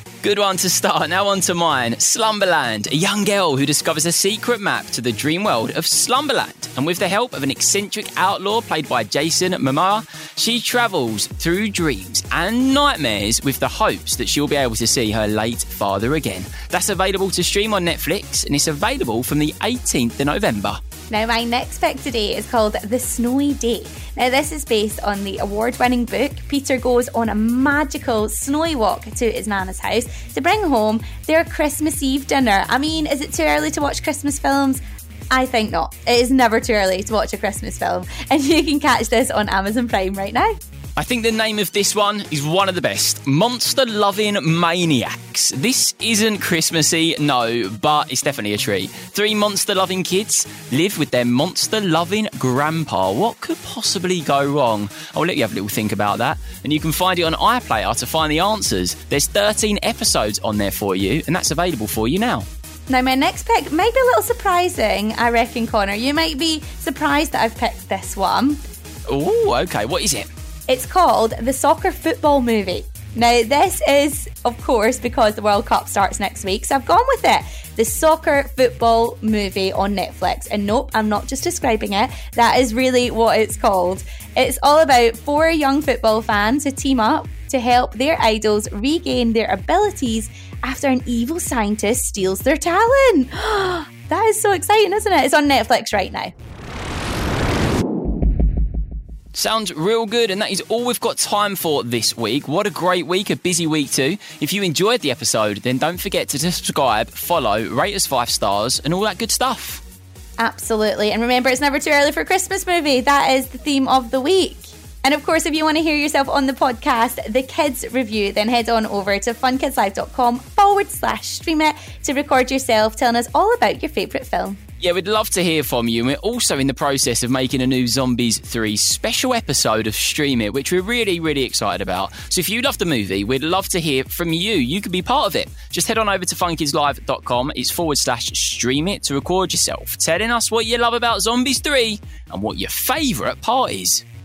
Good one to start. Now on to mine. Slumberland, a young girl who discovers a secret map to the dream world of Slumberland. And with the help of an eccentric outlaw played by Jason Momoa, she travels through dreams and nightmares with the hopes that she'll be able to see her late father again. That's available to stream on Netflix and it's available from the 18th of November. Now, my next pick today is called The Snowy Day. Now, this is based on the award winning book. Peter goes on a magical snowy walk to his nana's house to bring home their Christmas Eve dinner. I mean, is it too early to watch Christmas films? I think not. It is never too early to watch a Christmas film, and you can catch this on Amazon Prime right now. I think the name of this one is one of the best Monster Loving Maniacs. This isn't Christmassy, no, but it's definitely a treat. Three monster loving kids live with their monster loving grandpa. What could possibly go wrong? I'll let you have a little think about that. And you can find it on iPlayer to find the answers. There's 13 episodes on there for you, and that's available for you now. Now, my next pick might be a little surprising, I reckon, Connor. You might be surprised that I've picked this one. Oh, okay. What is it? It's called The Soccer Football Movie. Now, this is, of course, because the World Cup starts next week, so I've gone with it. The Soccer Football Movie on Netflix. And nope, I'm not just describing it, that is really what it's called. It's all about four young football fans who team up to help their idols regain their abilities after an evil scientist steals their talent. that is so exciting, isn't it? It's on Netflix right now. Sounds real good, and that is all we've got time for this week. What a great week, a busy week too. If you enjoyed the episode, then don't forget to subscribe, follow, rate us five stars, and all that good stuff. Absolutely. And remember, it's never too early for a Christmas movie. That is the theme of the week. And of course, if you want to hear yourself on the podcast, the kids review, then head on over to funkidslive.com forward slash stream it to record yourself telling us all about your favourite film. Yeah, we'd love to hear from you. And we're also in the process of making a new Zombies 3 special episode of Stream It, which we're really, really excited about. So if you love the movie, we'd love to hear from you. You could be part of it. Just head on over to funkidslive.com. It's forward slash stream it to record yourself, telling us what you love about Zombies 3 and what your favourite part is.